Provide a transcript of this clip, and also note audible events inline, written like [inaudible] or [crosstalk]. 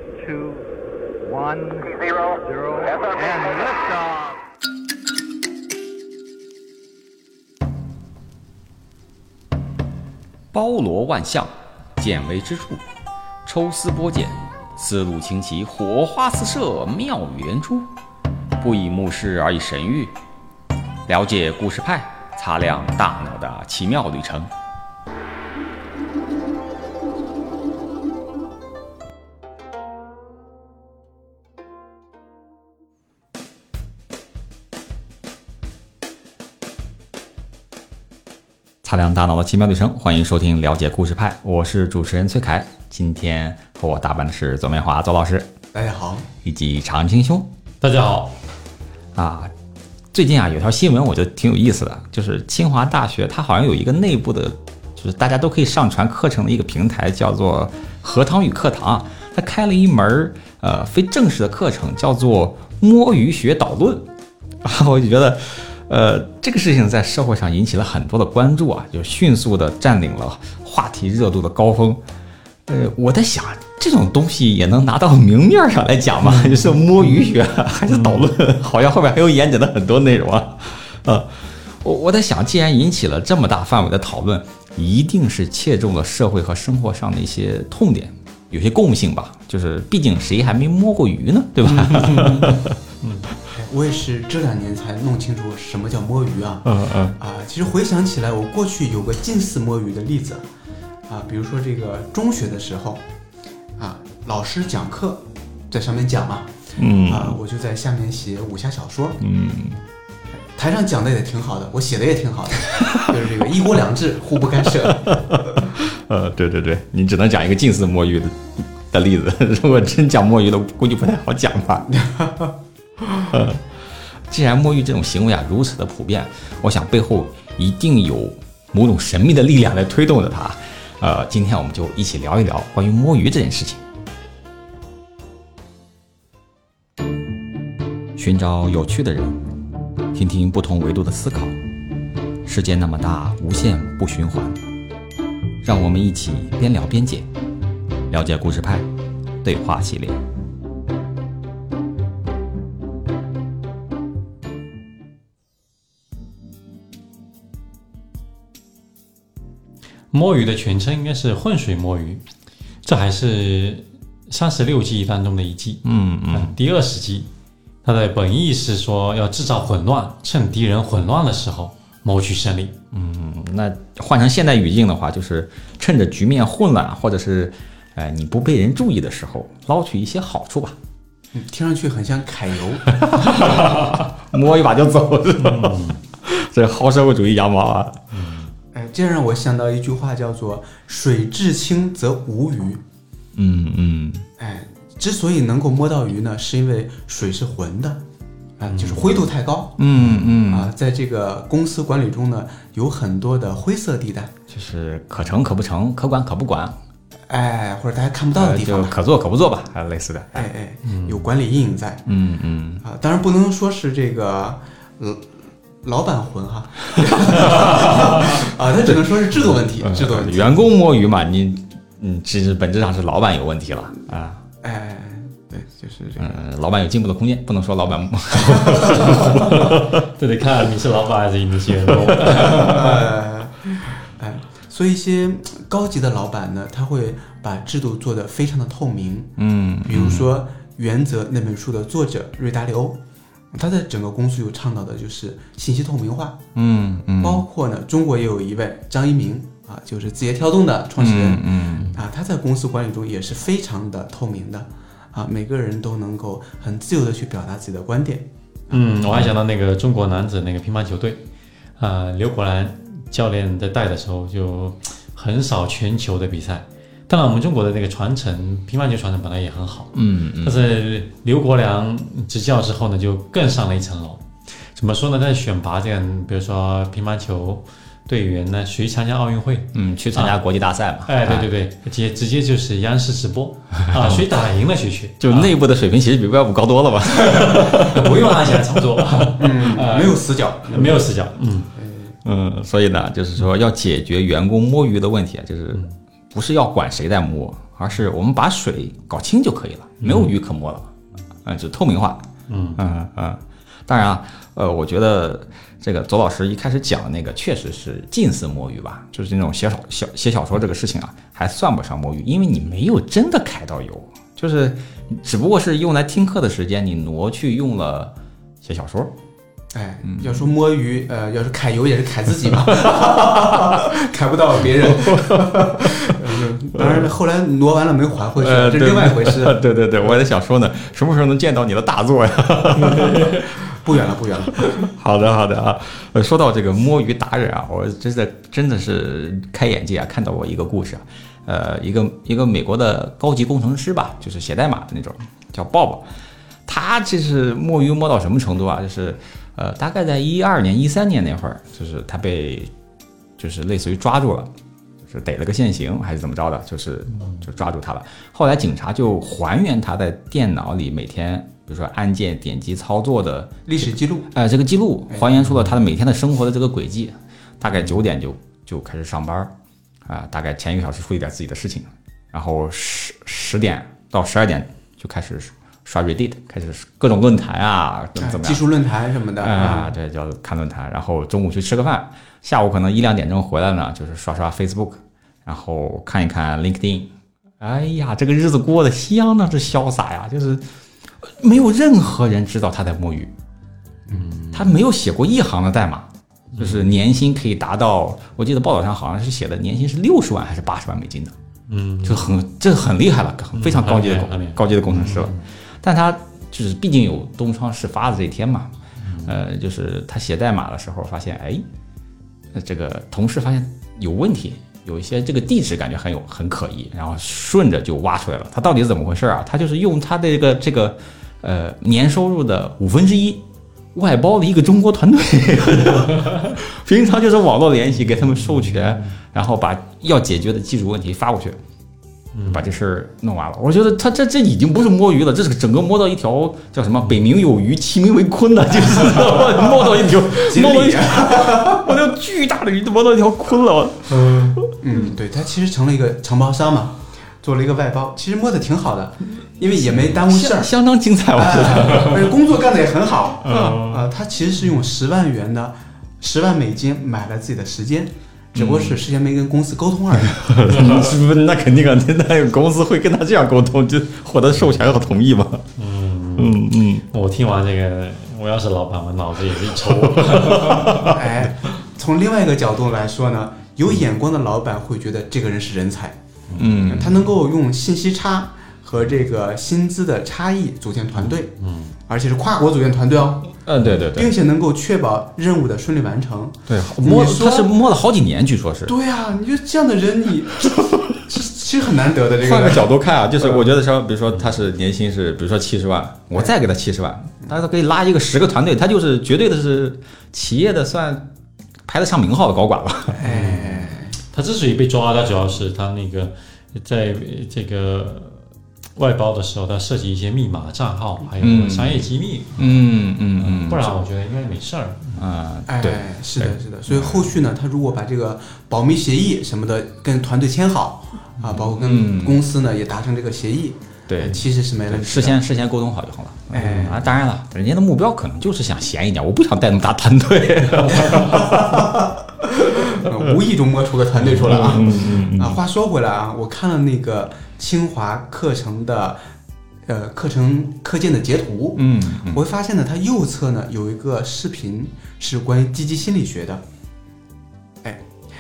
two, one, zero, zero, and liftoff. 包罗万象，见微知著，抽丝剥茧，思路清奇，火花四射，妙语连珠。不以目视而以神域，了解故事派，擦亮大脑的奇妙旅程。擦亮大脑的奇妙旅程，欢迎收听了解故事派，我是主持人崔凯。今天和我搭档的是左美华左老师大家好，以及常青兄。大家好，啊，最近啊有条新闻我觉得挺有意思的，就是清华大学它好像有一个内部的，就是大家都可以上传课程的一个平台，叫做荷塘与课堂。它开了一门儿呃非正式的课程，叫做摸鱼学导论。啊， [laughs] 我就觉得，呃，这个事情在社会上引起了很多的关注啊，就迅速的占领了话题热度的高峰。呃，我在想，这种东西也能拿到明面上来讲吗？ [laughs] 就是摸鱼学啊还是导论？ [laughs] 好像后面还有延展的很多内容啊。呃，我我在想，既然引起了这么大范围的讨论，一定是切中了社会和生活上的一些痛点，有些共性吧。就是毕竟谁还没摸过鱼呢，对吧？ [laughs] 哎我也是这两年才弄清楚什么叫摸鱼啊。嗯嗯啊，其实回想起来，我过去有个近似摸鱼的例子，啊，比如说这个中学的时候，啊，老师讲课在上面讲嘛，嗯啊，我就在下面写武侠小说，嗯，台上讲的也挺好的，我写的也 [laughs] 挺好的，就是这个一国两制，互不干涉。 [laughs] 呃，对对对，你只能讲一个近似摸鱼的的例子。 [laughs] 如果真讲摸鱼的，估计不太好讲吧。 [laughs] 呃，既然摸鱼这种行为啊如此的普遍，我想背后一定有某种神秘的力量在推动着它。呃，今天我们就一起聊一聊关于摸鱼这件事情。寻找有趣的人，听听不同维度的思考。世界那么大，无限不循环。让我们一起边聊边解，了解故事派对话系列。摸鱼的全称应该是浑水摸鱼，这还是三十六计当中的一计，嗯嗯嗯，第二十计，它的本意是说要制造混乱，趁敌人混乱的时候谋取胜利。嗯，那换成现代语境的话，就是趁着局面混乱，或者是呃你不被人注意的时候，捞取一些好处吧，嗯听上去很像揩油， [laughs] 摸一把就走，是吧？ [laughs] 这薅社会主义羊毛啊！哎，这让我想到一句话，叫做“水至清则无鱼”。嗯嗯哎，之所以能够摸到鱼呢，是因为水是浑的，啊，就是灰度太高、嗯嗯，啊，在这个公司管理中呢，有很多的灰色地带，就是可成可不成，可管可不管，哎，或者大家看不到呃的地方就吧，可做可不做吧，还有类似的。哎哎，有管理阴影在嗯嗯，啊，当然不能说是这个老老板浑哈， [laughs] 啊，他只能说是制度问题，制度问题，呃员工摸鱼嘛，你嗯，其实本质上是老板有问题了啊。哎，对，就是这个，嗯，老板有进步的空间，不能说老板。这得看你是老板还是你是员 [laughs] 工。 [laughs] 呃，哎，所以一些高级的老板呢，他会把制度做得非常的透明，嗯比如说《原则》那本书的作者瑞达利欧，他在整个公司有倡导的就是信息透明化，嗯嗯包括呢，中国也有一位张一鸣啊，就是字节跳动的创始人嗯啊，他在公司管理中也是非常的透明的啊，每个人都能够很自由的去表达自己的观点。嗯，我还想到那个中国男子那个乒乓球队，啊、刘国梁教练在带的时候就很少全球的比赛。当然，我们中国的那个传承，乒乓球传承本来也很好，嗯但是刘国梁执教之后呢，就更上了一层楼。怎么说呢？在选拔这样，比如说乒乓球队员呢，谁参加奥运会？嗯，去参加国际大赛嘛。啊哎，对对对，直接直接就是央视直播 [laughs] 啊，谁打赢了谁去，就内部的水平其实比外部高多了吧？ [laughs] 不用按下操作， [laughs] 呃嗯，没有死角。没有死角。嗯，嗯，啊所以呢，就是说要解决员工摸鱼的问题，就是不是要管谁在摸而是我们把水搞清就可以了，没有鱼可摸了，嗯，就透明化，嗯嗯嗯。当然啊，呃，我觉得这个左老师一开始讲的那个确实是近似摸鱼吧，就是那种写小小写小说这个事情啊，还算不上摸鱼，因为你没有真的揩到油，就是只不过是用来听课的时间，你挪去用了写小说。哎，嗯要说摸鱼，呃，要是揩油也是揩自己吧， [laughs] 揩不到 [laughs] 别人。嗯当然，后来挪完了没还回去，呃这是对另外一回事。 [laughs] 对对对，我也在想说呢，什么时候能见到你的大作呀？不远了，不远了。 [laughs] 好的，好的啊。呃，说到这个摸鱼达人啊，我真的真的是开眼界啊，看到过一个故事啊，呃，一个一个美国的高级工程师吧，就是写代码的那种，叫鲍勃，他这是摸鱼摸到什么程度啊？就是呃，大概在一二年、一三年那会儿，就是他被就是类似于抓住了。就是逮了个现行还是怎么着的，就是就抓住他了。后来警察就还原他在电脑里每天，比如说按键点击操作的历史记录，呃，这个记录哎还原出了他的每天的生活的这个轨迹，大概九点就就开始上班儿，啊、大概前一个小时处理点自己的事情，然后十十点到十二点就开始刷 Reddit，开始各种论坛啊，怎么怎么哎技样。术论坛什么的啊，对，就看论坛，然后中午去吃个饭，下午可能一两点钟回来呢，就是刷刷 Facebook，然后看一看 LinkedIn。哎呀，这个日子过得相当之潇洒呀，就是呃没有任何人知道他在摸鱼，嗯，他没有写过一行的代码，就是嗯年薪可以达到，我记得报道上好像是写的年薪是六十万还是八十万美金的，嗯，就很这很厉害了，很非常高级的很厉害工很厉害嗯高级的工程师了。但他就是毕竟有东窗事发的这一天嘛，嗯呃，就是他写代码的时候发现，哎，呃这个同事发现有问题，有一些这个地址感觉很有很可疑，然后顺着就挖出来了，他到底是怎么回事啊？他就是用他的这个这个呃年收入的五分之一。外包了一个中国团队， [laughs] 平常就是网络联系，给他们授权，然后把要解决的技术问题发过去，把这事儿弄完了。我觉得他这这已经不是摸鱼了，这是整个摸到一条叫什么“北冥有鱼，其名为鲲”的，就是 [laughs] 摸到一 [laughs] 条，锦摸到一鲤条，摸到巨大的鱼，摸到一条鲲了。嗯嗯，对，他其实成了一个承包商嘛，做了一个外包，其实摸的挺好的，因为也没耽误事相儿，相当精彩，我觉得。 [laughs] 哎而且工作干得也很好。嗯啊，他其实是用十万元的十万美金买了自己的时间，只不过是事先没跟公司沟通而已。是不是那肯定啊，那那有公司会跟他这样沟通，就获得授权和同意吗？嗯嗯嗯，我听完这个，我要是老板，我脑子也是一 [laughs] 抽。哎，从另外一个角度来说呢，有眼光的老板会觉得这个人是人才，嗯他能够用信息差和这个薪资的差异组建团队，嗯，而且是跨国组建团队哦，嗯，对对对并且能够确保任务的顺利完成。对，摸你说他是摸了好几年，据说是。对呀、你就这样的人， [laughs] 你其实其实很难得的这换个个。角度看啊，就是我觉得说，比如说他是年薪是，比如说七十万，我再给他七十万，他可以拉一个十个团队，他就是绝对的是企业的算排得上名号的高管了。哎，他之所以被抓，他主要是他那个在呃这个外包的时候，他涉及一些密码、账号，还有嗯商业机密。嗯嗯嗯不然我觉得应该没事儿。啊，哎对，，是的，是的。所以后续呢，他如果把这个保密协议什么的跟团队签好啊，包括跟嗯公司呢也达成这个协议，哎对其实是没问题的。嗯事先事先沟通好就好了。哎啊，当然了，人家的目标可能就是想闲一点，我不想带那么大团队。呃无意中摸出个团队出来啊。嗯啊，话说回来啊，我看了那个清华课程的呃课程课件的截图，嗯我会发现呢，它右侧呢有一个视频是关于积极心理学的。哎，